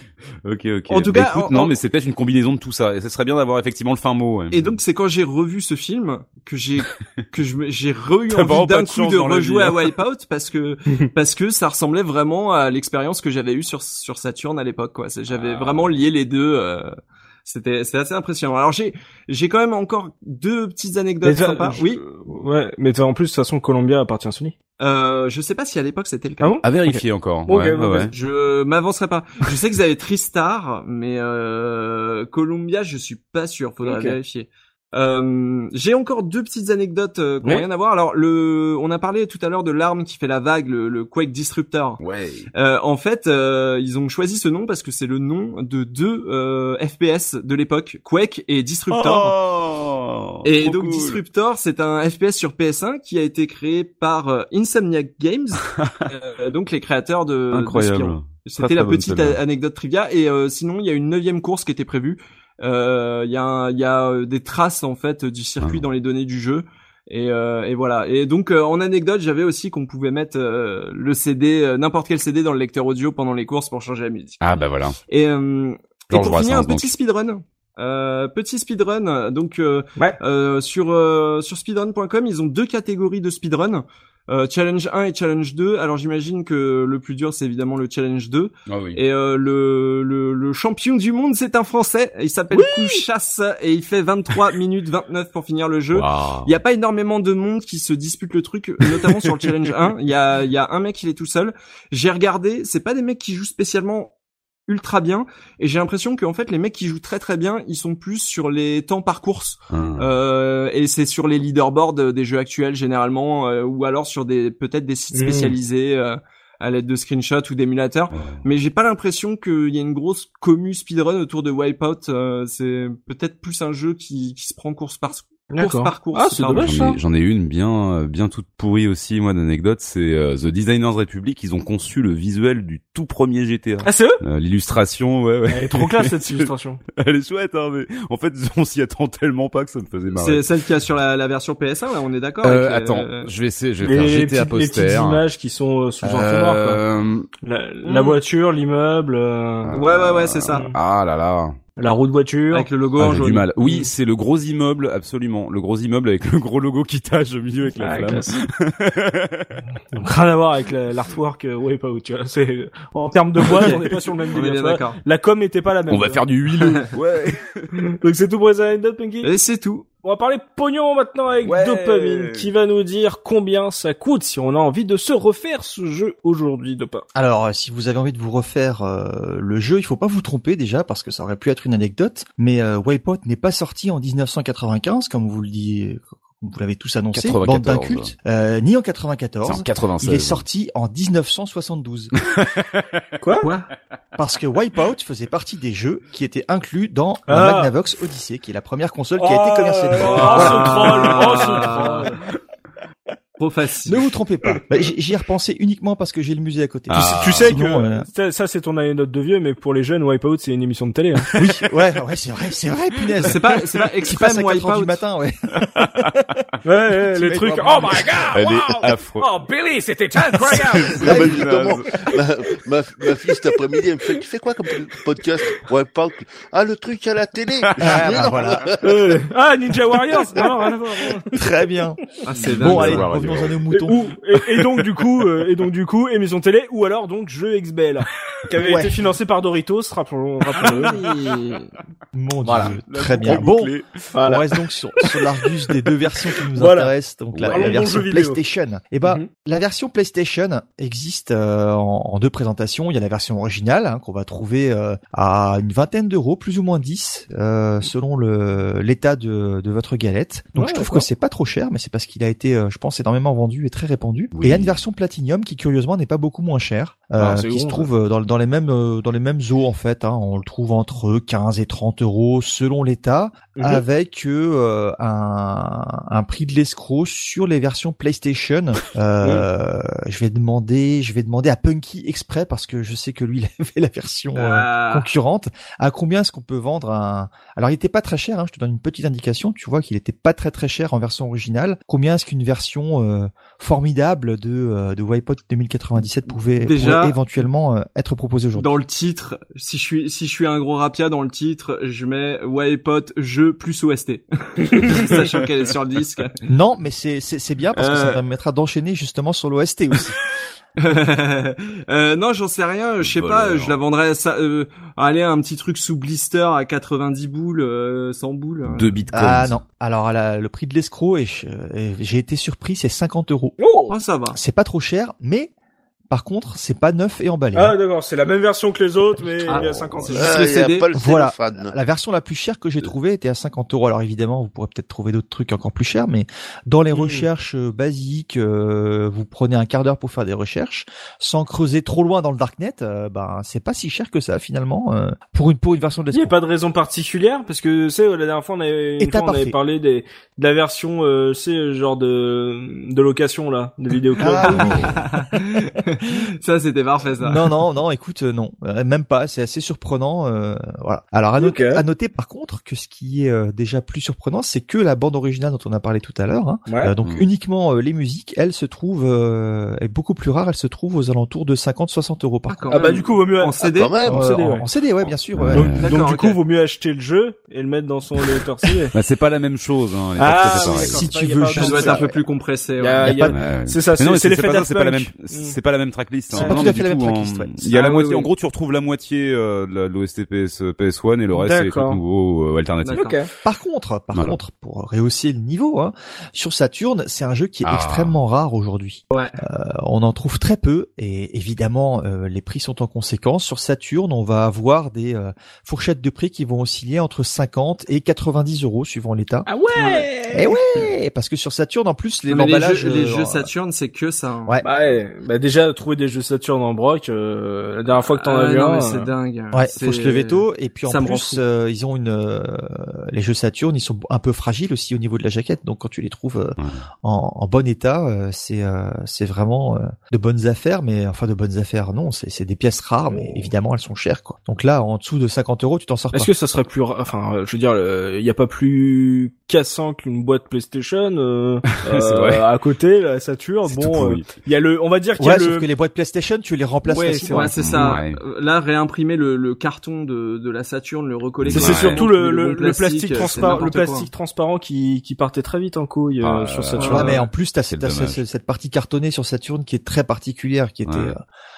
ok, ok. En tout Bah, cas, écoute, en- non, en- mais c'est peut-être une combinaison de tout ça. Et ce serait bien d'avoir effectivement le fin mot. ouais. Et donc c'est quand j'ai revu ce film que j'ai que j'ai re eu envie d'un de coup de rejouer vie, à hein. Wipeout parce que parce que ça ressemblait vraiment à l'expérience que j'avais eue sur sur Saturn à l'époque quoi. J'avais Ah. vraiment lié les deux. euh, c'était c'est assez impressionnant. Alors j'ai j'ai quand même encore deux petites anecdotes sympas. Oui. Ouais, mais en plus, de toute façon, Columbia appartient à Sony. Euh, je sais pas si à l'époque c'était le cas. Ah bon À vérifier encore. Ouais, ok, ouais. Je m'avancerai pas. Je sais qu'ils avaient Tristar, mais euh, Columbia, je suis pas sûr. Faudra vérifier. Euh, j'ai encore deux petites anecdotes euh, qui n'ont Oui. rien à voir. Alors, le, on a parlé tout à l'heure de l'arme qui fait la vague, le, le Quake Disruptor. Ouais. Euh, en fait, euh, ils ont choisi ce nom parce que c'est le nom de deux euh, FPS de l'époque, Quake et Disruptor. Oh, Et trop donc cool. Disruptor, c'est un FPS sur PS1 qui a été créé par euh, Insomniac Games, euh, donc les créateurs de. Incroyable. C'était la petite anecdote trivia. Et euh, sinon, il y a une neuvième course qui était prévue. Euh, Il y a, y a euh, des traces en fait du circuit Ah. dans les données du jeu. Et, euh, et voilà. Et donc euh, en anecdote, j'avais aussi qu'on pouvait mettre euh, le CD, euh, n'importe quel CD dans le lecteur audio pendant les courses pour changer la musique. Ah bah voilà. Et, euh, et pour finir, un petit speedrun. Euh, petit speedrun. Donc euh, Ouais. euh, sur euh, sur speedrun.com, ils ont deux catégories de speedrun. Euh, challenge 1 et challenge 2. Alors j'imagine que le plus dur c'est évidemment le challenge 2 Ah oui. et euh, le, le le champion du monde c'est un français, il s'appelle Kouchasse et il fait 23 minutes 29 pour finir le jeu. Il y a pas énormément de monde qui se dispute le truc, notamment sur le challenge 1. Il y a, il y a un mec, il est tout seul. J'ai regardé, c'est pas des mecs qui jouent spécialement ultra bien, et j'ai l'impression qu'en fait les mecs qui jouent très très bien, ils sont plus sur les temps par course, Hum. euh, et c'est sur les leaderboards des jeux actuels généralement, euh, ou alors sur des peut-être des sites Mm. spécialisés. euh, à l'aide de screenshots ou d'émulateurs, mais j'ai pas l'impression qu'il y a une grosse commu speedrun autour de Wipeout. euh, c'est peut-être plus un jeu qui, qui se prend course par course par course. Ah, c'est dommage, ça. J'en ai, j'en ai une bien, euh, bien toute pourrie aussi, moi, d'anecdote. C'est euh, The Designers Republic. Ils ont conçu le visuel du tout premier GTA. Ah, c'est eux? Euh, L'illustration, ouais, ouais. Elle est trop classe cette illustration. Elle est chouette, hein, mais en fait, on s'y attend tellement pas que ça me faisait marrer. C'est celle qui a sur la, la version PS1, là, on est d'accord Euh, avec, attends, euh, je vais essayer, je vais Les, faire GTA petites, les petites poster. images qui sont euh, sous entonnoir, quoi. Euh, La, la Mm. voiture, l'immeuble, euh, Ouais, ouais, ouais, c'est ça. Ah là là. La roue de voiture. Avec le logo Ah, en jaune. du mal. Oui, c'est le gros immeuble, absolument. Le gros immeuble avec le gros logo qui tâche au milieu avec la Ah, flamme. Donc, rien à voir avec la- l'artwork euh, Wipeout, tu vois. C'est, en termes de boîte, on n'est pas sur le même délire. La com était pas la même. On va faire du huileux. ouais. Donc c'est tout pour les anecdotes, Punky? Et c'est tout. On va parler pognon maintenant avec Ouais. Dopamine, qui va nous dire combien ça coûte si on a envie de se refaire ce jeu aujourd'hui, Dopa. Alors, euh, si vous avez envie de vous refaire euh, le jeu, il faut pas vous tromper déjà parce que ça aurait pu être une anecdote. Mais euh, Wipeout n'est pas sorti en 1995, comme vous le dites, vous l'avez tous annoncé, 94. bande d'incultes, euh, ni en 94. C'est en 96. Il est sorti en 1972 Quoi? Quoi? Parce que Wipeout faisait partie des jeux qui étaient inclus dans la Ah. Magnavox Odyssey, qui est la première console qui a été commercialisée. Oh, ce troll, oh, ce troll. Trop facile. Ne vous trompez pas. Bah, J'y ai repensé uniquement parce que j'ai le musée à côté. Ah. tu sais Sinon, que euh, ça, ça, c'est ton anecdote de vieux, mais pour les jeunes, Wipeout c'est une émission de télé. Hein. Oui, ouais, ouais, c'est vrai, c'est vrai, punaise. C'est pas, c'est pas extrême à 4 heures du wipeout. matin, ouais. Ouais, ouais, les trucs. Oh my god! Elle wow. est affreuse. Oh Billy, c'était incroyable. Ah ma, ma, ma fille cet après-midi, elle me fait, tu fais quoi comme podcast Wipeout? Ah, le truc à la télé Ah, bah, voilà. Euh, ah Ninja Warriors? Non, non, rien à voir. Très bien. Ah, c'est Bon, allez, voir, revenons à nos Et, moutons. ou- et- et donc du coup, euh, et donc du coup, émission télé ou alors donc jeu XBL qui avait Ouais. été financé par Doritos, rappelons, rappelons-le. Oui. Mon Voilà. dieu. Très bien. Bon. On reste donc sur, sur l'argus des deux versions qui nous Voilà. intéressent. Donc la, de version. PlayStation. Et ben, Mhm. la version PlayStation existe euh, en, en deux présentations. Il y a la version originale hein, qu'on va trouver euh, à une vingtaine d'euros, plus ou moins 10, euh, selon le l'état de, de votre galette. Donc Ouais, je trouve que c'est pas trop cher, mais c'est parce qu'il a été, euh, je pense, énormément vendu et très répandu. Oui. Et il y a une version Platinum qui curieusement n'est pas beaucoup moins chère, euh, Ah, qui se trouve euh, dans, dans les mêmes euh, dans les mêmes eaux en fait. Hein. On le trouve entre 15 et 30 euros selon l'état Mhm. avec un, un prix de l'escroc sur les versions PlayStation. Euh, Je vais demander, je vais demander à Punky exprès parce que je sais que lui il avait la version euh, Ah. concurrente. À combien est-ce qu'on peut vendre un Alors il était pas très cher. Hein, je te donne une petite indication. Tu vois qu'il était pas très très cher en version originale. Combien est-ce qu'une version euh, formidable de euh, de Wipeout 2097 pouvait, Déjà- pourrait éventuellement euh, être proposée aujourd'hui Dans le titre, si je suis, si je suis un gros rapia dans le titre, je mets Wipeout jeu plus OST. Sachant qu'elle est sur le disque. Non, mais c'est c'est c'est bien parce que ça permettra d'enchaîner justement sur l'OST aussi. euh, non, j'en sais rien. Je sais pas. Voleur. Je la vendrais ça. Euh, allez, un petit truc sous blister à 90 boules, euh, 100 boules. Deux bitcoins. Ah non. Alors la- le prix de l'escroc, et et j'ai été surpris, c'est 50 euros. Oh Oh, ça va. C'est pas trop cher, mais par contre, c'est pas neuf et emballé. Ah d'accord, c'est la même version que les autres, mais Ah. il y a 50 C'est euros. juste Ah, le il y a CD. pas le Voilà. La version la plus chère que j'ai trouvée était à 50 euros. Alors évidemment, vous pourrez peut-être trouver d'autres trucs encore plus chers, mais dans les Hmm. recherches euh, basiques, euh, vous prenez un quart d'heure pour faire des recherches, sans creuser trop loin dans le darknet. euh, ben c'est pas si cher que ça finalement euh, pour une pour une version de Il n'y a pas de raison particulière parce que tu sais la dernière fois on avait, une État fois, on avait parlé des, de la version euh, c'est genre de de location là de vidéoclub. Ah oui. ça, c'était parfait, ça. Non, non, non. Écoute, euh, non, Euh, même pas. C'est assez surprenant. euh, voilà. Alors à, noter- à noter par contre que ce qui est euh, déjà plus surprenant, c'est que la bande originale dont on a parlé tout à l'heure. hein, Ouais. euh, donc Mm. uniquement euh, les musiques, elles se trouvent, euh, est beaucoup plus rare. Elles se trouvent aux alentours de 50-60 euros par Ah, contre. Ah bah du coup vaut mieux en CD. même. Euh, en CD, ouais. en CD, ouais, bien sûr. ouais. donc, du coup vaut mieux acheter le jeu et le mettre dans son lecteur CD. Bah, c'est pas la même chose. Hein. les Ah. Si tu veux Ça doit être un peu plus compressé. C'est ça, c'est l'effet c'est pas la même, c'est pas la même tracklist. hein. C'est Non, pas non, tout à mais fait la du même tout, tracklist, ouais. Il y a Ah, la oui, moitié, oui. en gros, tu retrouves la moitié euh, de de l'OST PS, PS1 et le reste c'est nouveaux euh. Ok. Par contre, par Voilà. contre, pour rehausser le niveau, hein, sur Saturn, c'est un jeu qui est Ah. extrêmement rare aujourd'hui. Ouais. Euh, on en trouve très peu et évidemment euh, les prix sont en conséquence. Sur Saturn, on va avoir des euh, fourchettes de prix qui vont osciller entre 50 et 90 euros suivant l'état. Ah ouais. Et ouais, parce que sur Saturn, en plus, les Non, les emballages, jeux, les euh, jeux Saturn, c'est que ça. hein. Ouais. Bah, ouais. bah déjà trouver des jeux Saturn en broc. euh, la dernière fois que t'en Ah, as vu non, un. mais c'est euh, dingue. Ouais, faut se lever tôt. Et puis en ça plus, euh, ils ont une, euh, les jeux Saturn, ils sont un peu fragiles aussi au niveau de la jaquette. Donc quand tu les trouves euh, Ouais. en, en bon état, euh, c'est, euh, c'est vraiment euh, de bonnes affaires. Mais enfin de bonnes affaires, non, c'est, c'est des pièces rares, mais évidemment elles sont chères quoi. Donc là, en dessous de 50 euros, tu t'en sors. Est-ce que ça serait plus, ra- enfin, euh, je veux dire, il y a pas plus cassant qu'une boîte PlayStation euh, C'est vrai. à côté, la Saturn. Bon, il y a le, on va dire qu'il y a le. Que les boîtes PlayStation, tu les remplaces Ouais, facilement. Ouais, c'est ça. Ouais. Euh, Là, réimprimer le, le carton de, de la Saturn, le recoller. C'est surtout le, le, le plastique, c'est transparent, le plastique transparent qui, qui partait très vite en couille euh, Ah, sur euh, Saturn. Ouais, mais en plus, t'as cette, cette, partie cartonnée sur Saturn qui est très particulière, qui était Ouais. euh,